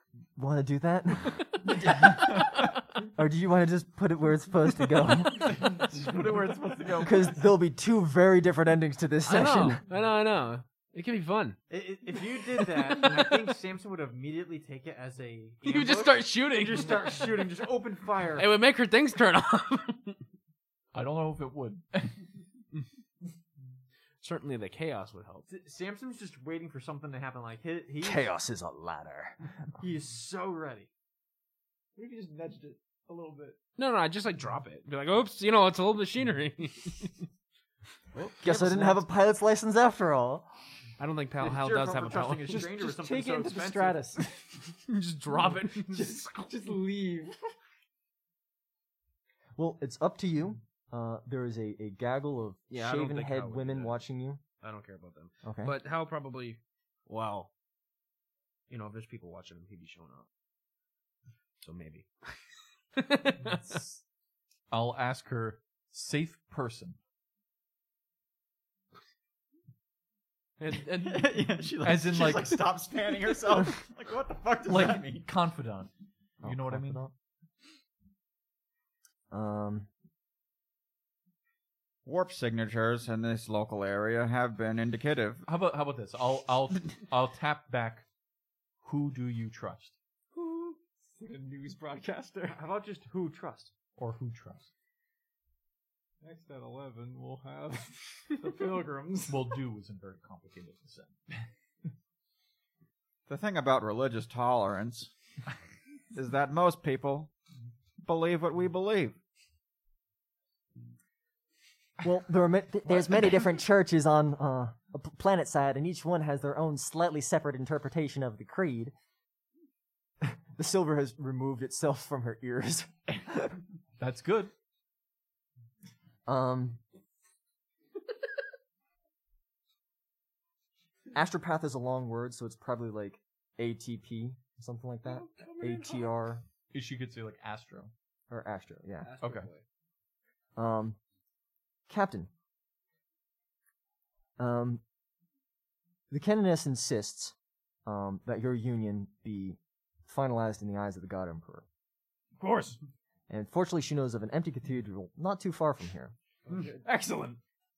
want to do that? or do you want to just put it where it's supposed to go? Just put it where it's supposed to go. Because there'll be two very different endings to this I session. know, I know, I know. It can be fun. I- i- If you did that, I think Samson would immediately take it as a. You would just ambush. start shooting. You just start shooting. Just open fire. It would make her things turn off. I don't know if it would. Certainly, the chaos would help. S- Samson's just waiting for something to happen. Like he, he Chaos is a ladder. He is so ready. What if you just nudged it a little bit? No, no, I just like drop it. Be like, oops, you know, it's a little machinery. Guess I didn't have a pilot's license after all. I don't think Pal Hal Sure, does for have a trusting pallet. a stranger with something Take so it into the expensive. stratus. just drop it. just, just leave. Well, it's up to you. Uh, there is a, a gaggle of Yeah, I don't shaven think I head would do women that. watching you. I don't care about them. Okay. But Hal probably, well, you know, if there's people watching him, he'd be showing up. So maybe. I'll ask her safe person. And, yeah, she like, As in, she's like- stops fanning herself. like what the fuck does like that mean? confidant. Oh, you know what Um, warp signatures in this local area have been indicative. I mean? How about how about this? I'll I'll I'll tap back. Who do you trust, It's like a news broadcaster. How about just who trust? or who trusts? Next at 11, we'll have the pilgrims. Well, do isn't very complicated to say. The thing about religious tolerance is that most people believe what we believe. Well, there are ma- th- there's many different churches on uh, a p- planet side, and each one has their own slightly separate interpretation of the creed. the silver has removed itself from her ears. That's good. Um, astropath is a long word, so it's probably like ATP, something like that. ATR Is she could say like Astro? or Astro, yeah. Okay. Um, Captain. Um, the canoness insists um, that your union be finalized in the eyes of the God Emperor. Of course. And fortunately, she knows of an empty cathedral not too far from here. Excellent.